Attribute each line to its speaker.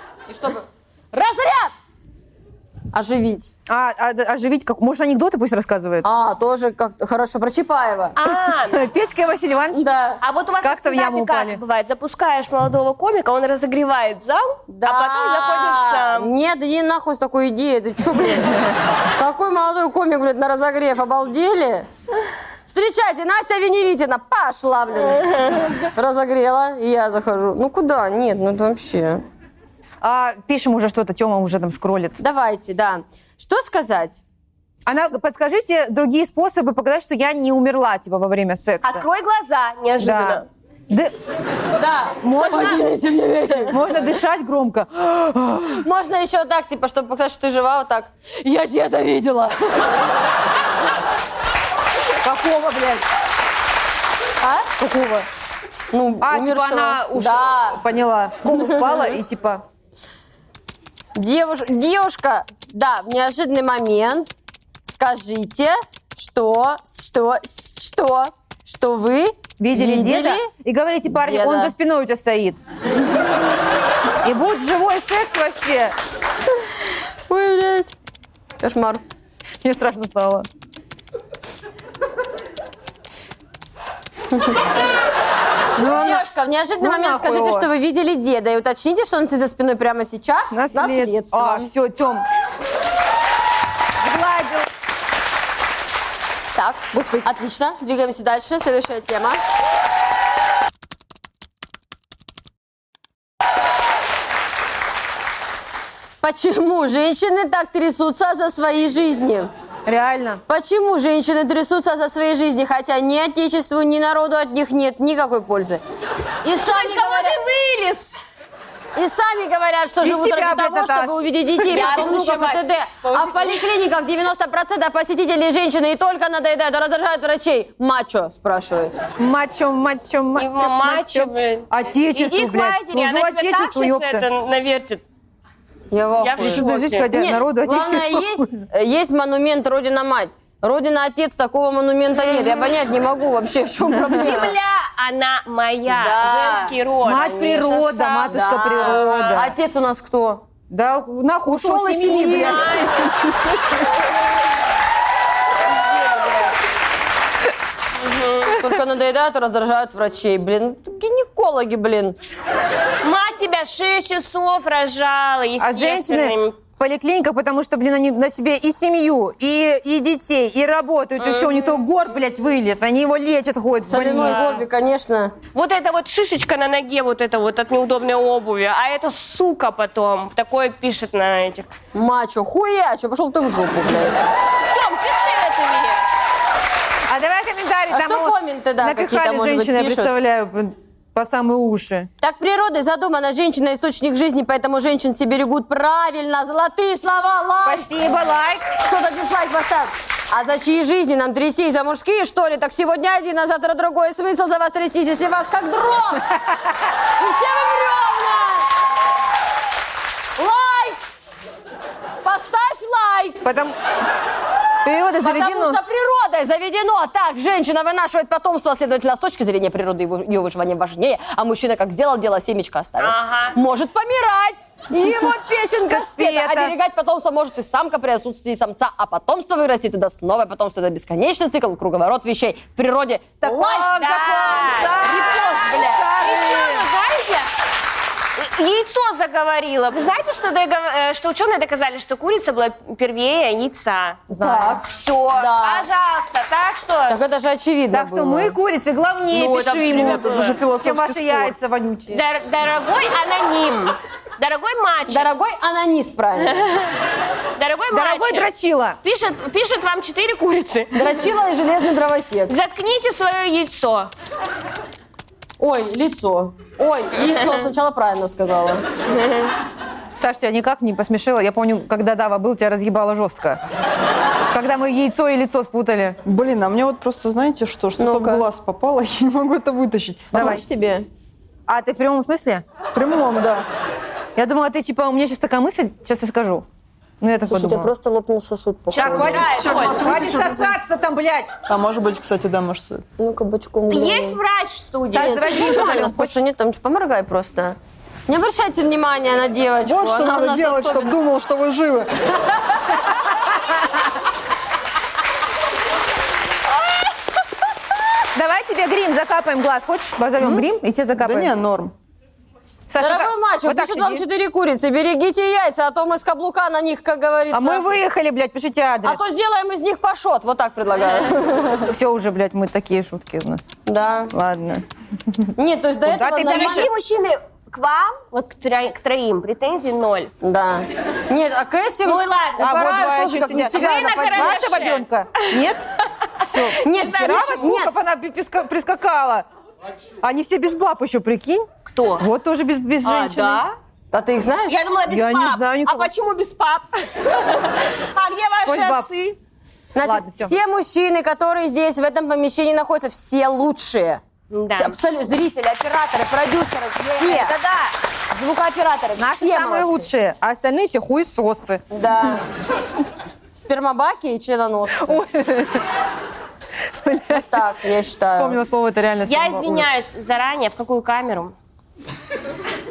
Speaker 1: И чтобы «Разряд!» Оживить.
Speaker 2: А, а- оживить, как... может, анекдоты пусть рассказывает?
Speaker 1: А, тоже как хорошо, про Чапаева.
Speaker 3: А,
Speaker 2: Петька Василий Иванович.
Speaker 1: Да.
Speaker 3: а вот у вас
Speaker 2: Как-то в
Speaker 3: всегда
Speaker 2: яму
Speaker 3: как
Speaker 2: упали.
Speaker 3: бывает, запускаешь молодого комика, он разогревает зал,
Speaker 1: Да.
Speaker 3: а потом заходишь сам.
Speaker 1: Нет, иди нахуй с такой идеей. Ты чё, блин? Какой молодой комик, блядь, на разогрев? Обалдели? Встречайте, Настя Веневитина. Пошла, блин. Разогрела, и я захожу. Ну куда? Нет, ну это вообще...
Speaker 2: А, пишем уже что-то, Тёма уже там скроллит.
Speaker 1: Давайте, да. Что сказать?
Speaker 2: Она, подскажите другие способы показать, что я не умерла, типа, во время секса.
Speaker 3: Открой глаза,
Speaker 2: Да.
Speaker 3: неожиданно.
Speaker 2: Ды-
Speaker 1: Да,
Speaker 2: можно, можно дышать громко.
Speaker 1: можно еще так, типа, чтобы показать, что ты жива, вот так. Я деда видела.
Speaker 2: Какого, блядь?
Speaker 1: А?
Speaker 2: Какого?
Speaker 1: Ну,
Speaker 2: А, типа,
Speaker 1: умершего.
Speaker 2: она ушла.
Speaker 1: Да.
Speaker 2: Поняла. В кому впала и типа...
Speaker 1: Девуш- Девушка, да, в неожиданный момент скажите, что, что, что, что вы
Speaker 2: Видели, деда? И говорите, парни,
Speaker 1: Деда.
Speaker 2: он за спиной у тебя стоит. И будет живой секс вообще.
Speaker 1: Ой, блядь. Кошмар.
Speaker 2: Мне страшно стало. Ну, она-
Speaker 1: Девушка, в неожиданный
Speaker 2: Ну
Speaker 1: момент
Speaker 2: нахуй
Speaker 1: скажите,
Speaker 2: его.
Speaker 1: что вы видели деда, и уточните, что он сидит за спиной прямо сейчас.
Speaker 2: Наследство. А, все, Тём. Гладил.
Speaker 1: Так,
Speaker 2: Господи.
Speaker 1: отлично. Двигаемся дальше. Следующая тема. Почему женщины так трясутся за свои жизни?
Speaker 2: Реально.
Speaker 1: Почему женщины трясутся за свои жизни, хотя ни отечеству, ни народу от них нет никакой пользы? И сами говорят... И сами говорят, что
Speaker 2: Из
Speaker 1: живут
Speaker 2: тебя,
Speaker 1: ради
Speaker 2: блядь,
Speaker 1: того,
Speaker 2: Наташ.
Speaker 1: чтобы увидеть детей,
Speaker 3: Я
Speaker 1: потом
Speaker 3: буду
Speaker 1: внуков и
Speaker 3: ночевать.
Speaker 1: т.д. А в поликлиниках 90% посетителей женщины и только надоедают, а раздражают врачей. Мачо, спрашивают.
Speaker 2: Мачо, мачо, мачо.
Speaker 3: мачо, блин.
Speaker 2: Отечеству,
Speaker 3: Иди к
Speaker 2: блядь.
Speaker 3: матери,
Speaker 2: Служу
Speaker 3: она тебя так
Speaker 2: отечеству,
Speaker 3: сейчас
Speaker 2: ёпта.
Speaker 3: это навертит.
Speaker 1: Я в
Speaker 3: Я
Speaker 1: ахуе.
Speaker 3: в
Speaker 2: Что за жизнь,
Speaker 3: Нет,
Speaker 2: хотя
Speaker 1: Нет,
Speaker 2: народу
Speaker 1: главное,
Speaker 2: отечеству
Speaker 1: есть,
Speaker 2: похуй.
Speaker 1: есть монумент Родина-Мать. Родина-Отец, такого монумента нет. Я понять не могу вообще, в чем проблема.
Speaker 3: Земля, она моя.
Speaker 1: Да.
Speaker 3: Женский род.
Speaker 2: Мать
Speaker 3: они
Speaker 2: природа,
Speaker 3: сосам-
Speaker 2: матушка природа.
Speaker 1: Отец у нас кто?
Speaker 2: Да нахуй ушел
Speaker 1: Ушел
Speaker 2: из
Speaker 1: из
Speaker 2: семьи,
Speaker 1: семьи.
Speaker 2: блядь.
Speaker 1: Только надоедают и раздражают врачей. Блин, гинекологи, блин.
Speaker 3: Мать тебя 6 часов рожала,
Speaker 2: А женщины,
Speaker 3: естественными
Speaker 2: поликлиниках, потому что, блин, они на себе и семью, и, и детей, и работают, и все. У них то гор, блядь, вылез. Они его лечат, ходят в
Speaker 1: Соляной
Speaker 2: больницу.
Speaker 1: горби, конечно.
Speaker 3: Вот эта вот шишечка на ноге, вот это вот от неудобной обуви, а это сука потом, такое пишет на этих.
Speaker 1: Мачо, хуячо, пошел ты в жопу, блядь.
Speaker 3: Тём, пиши это мне.
Speaker 2: А давай комментарии.
Speaker 1: А
Speaker 2: там
Speaker 1: что
Speaker 2: вот
Speaker 1: комменты, да,
Speaker 2: напихали
Speaker 1: какие-то, может быть,
Speaker 2: женщины, я
Speaker 1: пишут?
Speaker 2: представляю, по самые уши.
Speaker 1: Так природой задумана женщина источник жизни, поэтому женщин все берегут правильно. Золотые слова, лайк.
Speaker 2: Спасибо, лайк.
Speaker 1: Кто-то дизлайк поставил. А за чьи жизни нам трястись? За мужские, что ли? Так сегодня один, а завтра другой. Смысл за вас трястись, если вас как дров? И все вы бревна! Лайк! Поставь лайк!
Speaker 2: Потому... Природа
Speaker 1: Потому
Speaker 2: заведена...
Speaker 1: что природой заведено. Так, женщина вынашивает потомство, следовательно, с точки зрения природы его, ее выживание важнее. А мужчина как сделал дело, семечко оставил.
Speaker 3: Ага.
Speaker 1: Может помирать. И его песенка спета.
Speaker 2: Спета.
Speaker 1: Оберегать потомство может и самка при отсутствии самца. А потомство вырастет и даст новое потомство. Это бесконечный цикл, круговорот вещей. В природе
Speaker 2: Таков
Speaker 1: лайф.
Speaker 2: закон,
Speaker 1: Да.
Speaker 2: да.
Speaker 1: Репост, бля.
Speaker 3: Еще, знаете, яйцо заговорило. Вы знаете, что, догов- э, что ученые доказали, что курица была первее яйца?
Speaker 1: Знаю.
Speaker 3: Все,
Speaker 1: Да.
Speaker 3: пожалуйста, так что...
Speaker 1: Так это же очевидно
Speaker 2: А Так что
Speaker 1: было.
Speaker 2: мы, курицы, главнее
Speaker 3: Ну, это
Speaker 2: пиши ему.
Speaker 3: абсолютно, это же
Speaker 2: чем
Speaker 4: философский
Speaker 2: ваши
Speaker 4: спор.
Speaker 2: яйца вонючие.
Speaker 3: Дор- дорогой аноним, дорогой мальчик,
Speaker 1: Дорогой анонист, правильно.
Speaker 3: дорогой,
Speaker 2: Дорогой
Speaker 3: мальчик,
Speaker 2: дрочила.
Speaker 3: пишет, пишет вам четыре курицы.
Speaker 1: Дрочила и железный дровосек.
Speaker 3: Заткните свое яйцо.
Speaker 1: Ой, лицо. Ой, яйцо сначала правильно сказала.
Speaker 2: Саш, тебя никак не посмешила. Я помню, когда Дава был, тебя разъебало жестко. Когда мы яйцо и лицо спутали.
Speaker 4: Блин, а мне вот просто, знаете что, что-то в
Speaker 1: Ну-ка.
Speaker 4: глаз попало, я не могу это вытащить.
Speaker 2: Давай.
Speaker 1: тебе.
Speaker 2: А, ты в прямом смысле?
Speaker 4: В прямом, да.
Speaker 2: Я думала, ты типа, у меня сейчас такая мысль, сейчас я скажу. Ну, я так
Speaker 1: Слушай, у тебя
Speaker 2: подумала.
Speaker 1: просто лопнул сосуд, походу.
Speaker 2: Так, хватит,
Speaker 3: Да, это
Speaker 4: Оль.
Speaker 2: хватит
Speaker 4: Смотрите,
Speaker 2: сосаться там, блядь.
Speaker 4: А может быть, кстати, да, может... с-
Speaker 1: Ну-ка, бочком. голову.
Speaker 3: Есть врач в студии?
Speaker 2: Саш,
Speaker 1: Ну, Нет,
Speaker 2: дорогие
Speaker 1: нормально,
Speaker 2: Валя,
Speaker 1: Слушай, нет, там поморгай просто. Не обращайте внимания на девочку.
Speaker 4: Вот что
Speaker 1: Типа, она у
Speaker 4: надо
Speaker 1: нас
Speaker 4: делать,
Speaker 1: особенно-
Speaker 4: чтобы думал, что вы живы.
Speaker 2: Давай тебе грим закапаем глаз. Хочешь, позовем грим и тебе
Speaker 4: Да
Speaker 2: закапаем.
Speaker 4: не, норм.
Speaker 2: Саша,
Speaker 1: Дорогой
Speaker 2: как-
Speaker 1: мальчик,
Speaker 2: вот так
Speaker 1: пишут вам
Speaker 2: сиди.
Speaker 1: четыре курицы, берегите яйца, а то мы с каблука на них, как говорится.
Speaker 2: А мы выехали, блядь, пишите адрес. Ну,
Speaker 1: А то сделаем из них пашот, вот так предлагаю.
Speaker 2: Все уже, блядь, мы такие шутки у нас.
Speaker 1: Да.
Speaker 2: Ладно.
Speaker 1: Нет, то есть до этого
Speaker 2: ты,
Speaker 1: нормально-
Speaker 3: Дорогие мужчины, к вам, вот к, тро- к троим, претензий ноль.
Speaker 1: Да. Нет, а к этим...
Speaker 3: Ну и ладно.
Speaker 1: А
Speaker 2: вот
Speaker 1: вот
Speaker 2: двое
Speaker 1: тоже
Speaker 2: еще
Speaker 1: как на
Speaker 2: сидят.
Speaker 1: себя
Speaker 3: Вы на
Speaker 1: нападают.
Speaker 3: карандаше.
Speaker 2: Ваша бабенка? Нет? Все.
Speaker 1: Нет, всех-
Speaker 2: Права,
Speaker 1: нет,
Speaker 2: сколько она писка- прискакала. Они все без баб еще, прикинь.
Speaker 3: Кто?
Speaker 2: Вот тоже без, без
Speaker 3: А,
Speaker 2: женщины.
Speaker 3: да?
Speaker 1: А ты их знаешь?
Speaker 3: Я думала, без
Speaker 2: Я
Speaker 3: пап.
Speaker 2: не знаю никого.
Speaker 3: А почему без пап? А где
Speaker 2: Сквозь
Speaker 3: ваши
Speaker 2: баб.
Speaker 3: отцы?
Speaker 1: Значит,
Speaker 2: Ладно, всё.
Speaker 1: все мужчины, которые здесь, в этом помещении находятся, все лучшие.
Speaker 3: Да.
Speaker 1: Все, абсолютно. Зрители, операторы, продюсеры, все.
Speaker 2: Это да.
Speaker 1: Звукооператоры,
Speaker 2: Наши
Speaker 1: все молодцы.
Speaker 2: самые лучшие, а остальные все хуесосы.
Speaker 1: Да. Спермобаки и членоносцы.
Speaker 2: Блядь.
Speaker 1: Так, я считаю.
Speaker 2: Вспомнила слово, это реально
Speaker 3: Я
Speaker 2: слово.
Speaker 3: извиняюсь заранее, в какую камеру?